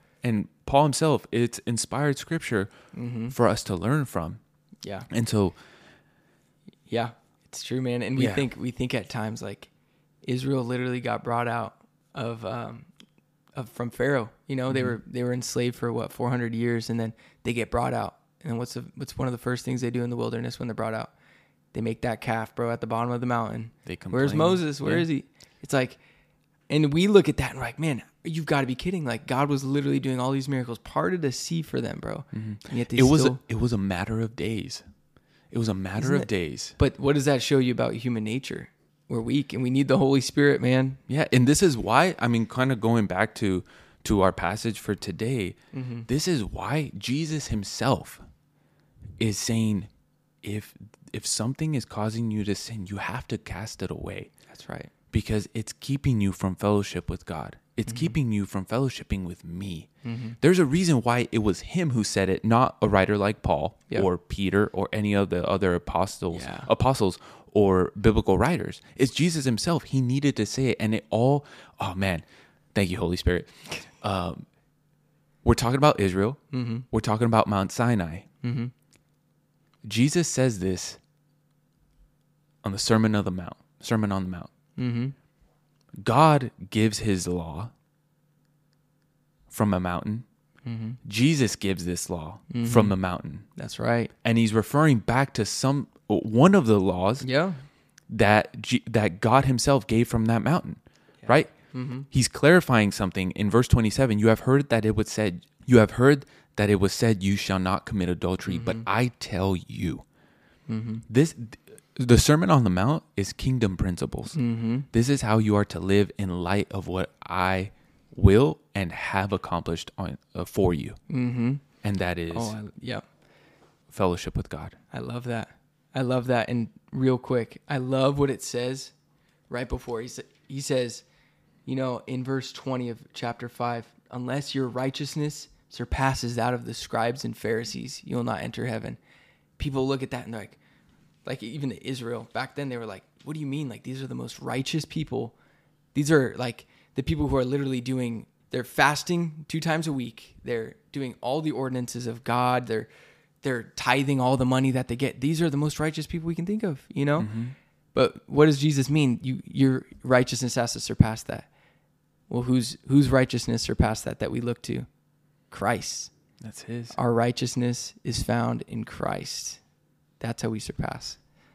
And Paul himself, it's inspired scripture Mm-hmm. for us to learn from. Yeah. And so, Yeah. It's true, man. And we Yeah. think we think at times like Israel literally got brought out of um of from Pharaoh. You know, Mm-hmm. they were they were enslaved for what, four hundred years and then they get brought out. And what's the what's one of the first things they do in the wilderness when they're brought out? They make that calf, bro, at the bottom of the mountain. They Where's. Moses? Where Yeah. is he? It's like and we look at that and we're like, man, you've got to be kidding. Like God was literally doing all these miracles, parted the sea for them, bro. And yet they Mm-hmm. it was a, it was a matter of days. It was a matter of it? days. But what does that show you about human nature? We're weak and we need the Holy Spirit, man. Yeah, and this is why I mean kind of going back to to our passage for today. Mm-hmm. This is why Jesus himself is saying if if something is causing you to sin, you have to cast it away That's right. because it's keeping you from fellowship with God. It's Mm-hmm. keeping you from fellowshipping with me. There's a reason why it was him who said it, not a writer like Paul Yeah. or Peter or any of the other apostles, Yeah. apostles or biblical writers. It's Jesus himself. He needed to say it, and it all. Oh man, thank you, Holy Spirit. Um, we're talking about Israel. Mm-hmm. We're talking about Mount Sinai. Jesus says this on the Sermon of the Mount. Sermon on the Mount. Mm-hmm. God gives his law from a mountain. Mm-hmm. Jesus gives this law from the mountain. That's right. And he's referring back to some one of the laws Yeah. that G, that God himself gave from that mountain. Right? Mm-hmm. He's clarifying something in verse 27. You have heard that it was said, you have heard that it was said you shall not commit adultery, but I tell you. This the Sermon on the Mount is kingdom principles. Mm-hmm. This is how you are to live in light of what I will and have accomplished on uh, for you, Mm-hmm. and that is Oh, I, yeah. fellowship with God. I love that. I love that. And real quick, I love what it says right before he sa- he says, you know, in verse 20 of chapter 5, unless your righteousness surpasses that of the scribes and Pharisees, you will not enter heaven. People look at that and they're like, like even the Israel back then, they were like, what do you mean? Like these are the most righteous people. These are like the people who are literally doing, they're fasting two times a week. They're doing all the ordinances of God. They're, they're tithing all the money that they get. These are the most righteous people we can think of, you know? Mm-hmm. But what does Jesus mean? You, your righteousness has to surpass that. Well, whose whose righteousness surpassed that that we look to? Christ. That's his. Our righteousness is found in Christ. That's how we surpass